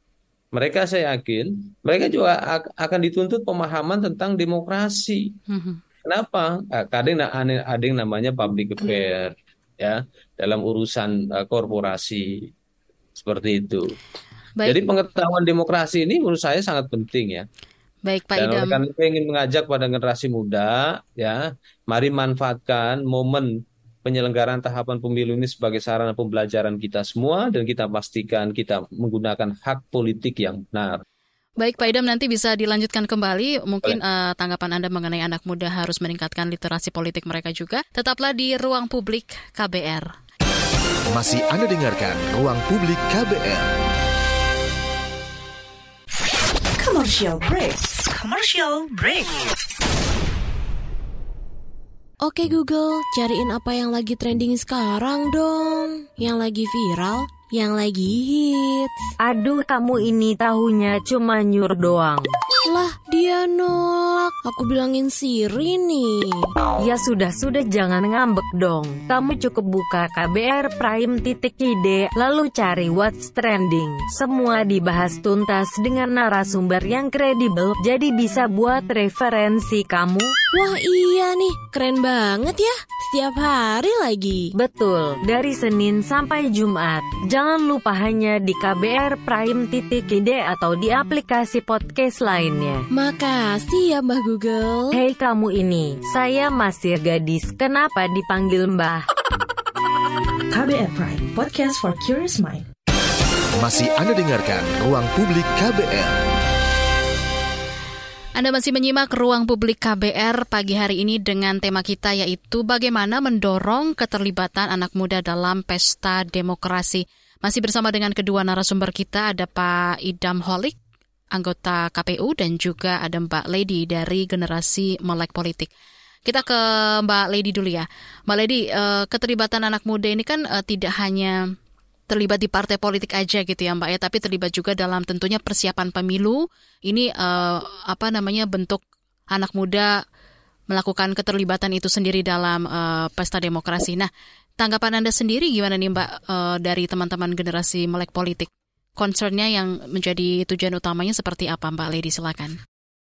mereka saya yakin mereka juga akan dituntut pemahaman tentang demokrasi. Mm-hmm. Kenapa? Ada yang, ada yang namanya public affair ya dalam urusan uh, korporasi seperti itu. Baik. Jadi pengetahuan demokrasi ini menurut saya sangat penting ya. Baik Pak Dan Idam. kami ingin mengajak pada generasi muda ya, mari manfaatkan momen penyelenggaraan tahapan pemilu ini sebagai sarana pembelajaran kita semua dan kita pastikan kita menggunakan hak politik yang benar. Baik Pak Idam nanti bisa dilanjutkan kembali mungkin uh, tanggapan Anda mengenai anak muda harus meningkatkan literasi politik mereka juga. Tetaplah di ruang publik KBR. Masih Anda dengarkan Ruang Publik KBR. Commercial break. Commercial break. Oke Google, cariin apa yang lagi trending sekarang dong. Yang lagi viral, yang lagi hits. Aduh kamu ini tahunya cuma nyur doang. Lah, dia nolak. Aku bilangin Siri nih. Ya sudah-sudah jangan ngambek dong. Kamu cukup buka KBR Prime titik ide, lalu cari what's trending. Semua dibahas tuntas dengan narasumber yang kredibel, jadi bisa buat referensi kamu. Wah iya nih, keren banget ya. Setiap hari lagi. Betul, dari Senin sampai Jumat. Jangan lupa hanya di KBR Prime titik ide atau di aplikasi podcast lainnya. Makasih ya Mbah Google. Hei kamu ini, saya masih gadis, kenapa dipanggil Mbah? KBR Prime, podcast for curious mind. Masih Anda dengarkan Ruang Publik KBR. Anda masih menyimak ruang publik KBR pagi hari ini dengan tema kita yaitu bagaimana mendorong keterlibatan anak muda dalam pesta demokrasi. Masih bersama dengan kedua narasumber kita ada Pak Idam Holik, anggota KPU dan juga ada Mbak Lady dari generasi Melek Politik. Kita ke Mbak Lady dulu ya. Mbak Lady, eh, keterlibatan anak muda ini kan eh, tidak hanya terlibat di partai politik aja gitu ya Mbak ya, tapi terlibat juga dalam tentunya persiapan pemilu. Ini uh, apa namanya bentuk anak muda melakukan keterlibatan itu sendiri dalam pesta demokrasi. Nah, tanggapan Anda sendiri gimana nih Mbak dari teman-teman generasi melek politik? Concernnya yang menjadi tujuan utamanya seperti apa Mbak Lady silakan.